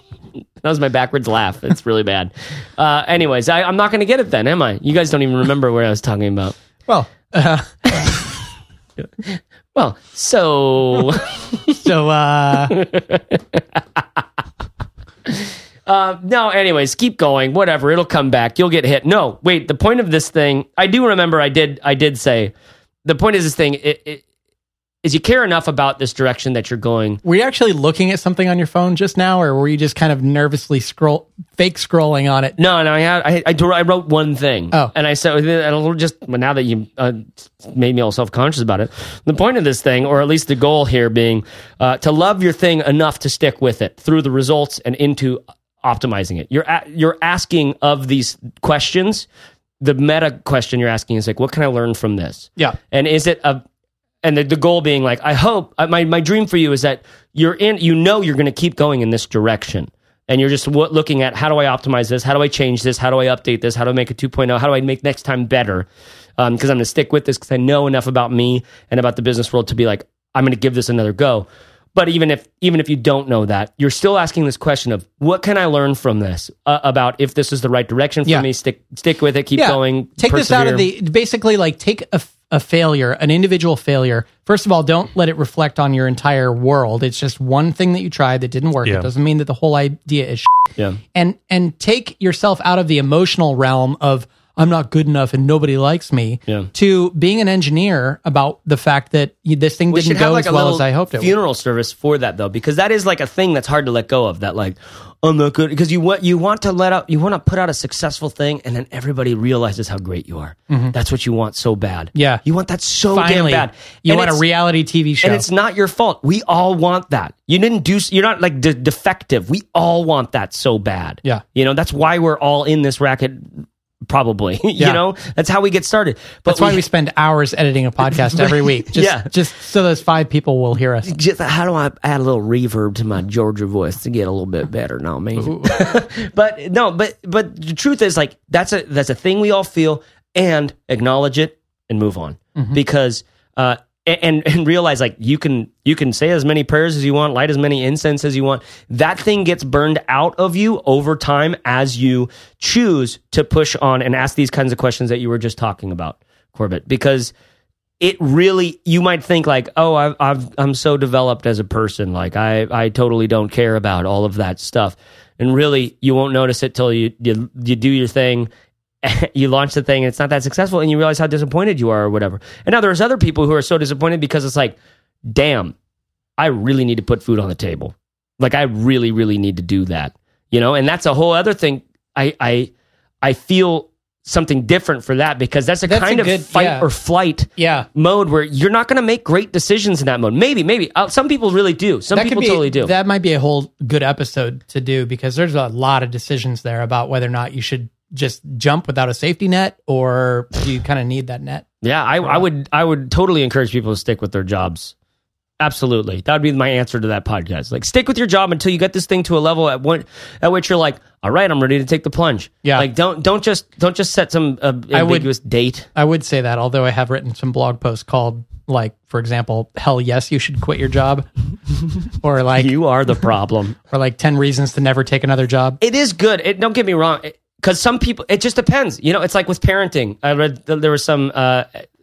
That was my backwards laugh. It's really bad. Uh, anyways, I, I'm not going to get it then, am I? You guys don't even remember where I was talking about. Well, uh, Well, so so uh, uh, no. Anyways, keep going. Whatever, it'll come back. You'll get hit. No, wait. The point of this thing, I do remember. I did. I did say the point is this thing. It, it, is you care enough about this direction that you're going. Were you actually looking at something on your phone just now, or were you just kind of nervously scroll, fake scrolling on it? No, no, I had, I, I, I wrote one thing. Oh. and I said, and a little just well, now that you uh, made me all self conscious about it. The point of this thing, or at least the goal here, being uh, to love your thing enough to stick with it through the results and into optimizing it. You're a, you're asking of these questions. The meta question you're asking is like, what can I learn from this? Yeah. And is it a and the, the goal being like, I hope my my dream for you is that you're in, you know, you're going to keep going in this direction, and you're just w- looking at how do I optimize this, how do I change this, how do I update this, how do I make a 2.0, how do I make next time better, because I'm going to stick with this because I know enough about me and about the business world to be like, I'm going to give this another go. But even if even if you don't know that, you're still asking this question of what can I learn from this uh, about if this is the right direction for Yeah. me. Stick stick with it, keep going. Take this out of the basically like take a, a failure, an individual failure. First of all, don't let it reflect on your entire world. It's just one thing that you tried that didn't work. Yeah. It doesn't mean that the whole idea is. yeah. And and take yourself out of the emotional realm of I'm not good enough and nobody likes me Yeah. to being an engineer about the fact that this thing We didn't go like as well as I hoped it would. funeral service for that though, because that is like a thing that's hard to let go of. That like I'm not good because you want you want to let out you want to put out a successful thing and then everybody realizes how great you are. That's what you want so bad. Mm-hmm. Yeah. you want that so Finally, damn bad. you And want a reality TV show. and it's not your fault. We all want that. You didn't do. You're not like de- defective. We all want that so bad. Yeah. you know that's why we're all in this racket. Probably, Yeah. you know that's how we get started. But That's why we spend hours editing a podcast every week. Just, Yeah. just so those five people will hear us. just how do I add a little reverb to my Georgia voice to get a little bit better? No, amazing. but no, but but the truth is like that's a that's a thing we all feel and acknowledge it and move on because uh and and realize like you can you can say as many prayers as you want, light as many incense as you want. That thing gets burned out of you over time as you choose to push on and ask these kinds of questions that you were just talking about, Corbett, because it really you might think like oh I've, I've i'm so developed as a person like i i totally don't care about all of that stuff and really you won't notice it till you you, you do your thing you launch the thing and it's not that successful and you realize how disappointed you are or whatever and now there's other people who are so disappointed because it's like damn i really need to put food on the table like i really really need to do that you know and that's a whole other thing i i i feel something different for that because that's a That's a kind of good- fight yeah. or flight Yeah. mode where you're not going to make great decisions in that mode. Maybe, maybe uh, some people really do. Some that people be, totally do. That might be a whole good episode to do because there's a lot of decisions there about whether or not you should just jump without a safety net or do you kind of need that net. yeah, I, I would, I would totally encourage people to stick with their jobs. Absolutely, that would be my answer to that podcast. Like, stick with your job until you get this thing to a level at one, at which you're like, all right, I'm ready to take the plunge. Yeah. like don't don't just don't just set some uh, I would- ambiguous date. I would say that, although I have written some blog posts called, like, for example, hell yes, you should quit your job, or like, You are the problem. or like ten reasons to never take another job. it is good. It, don't get me wrong, because some people, it just depends. You know, it's like with parenting. I read th- there was some uh,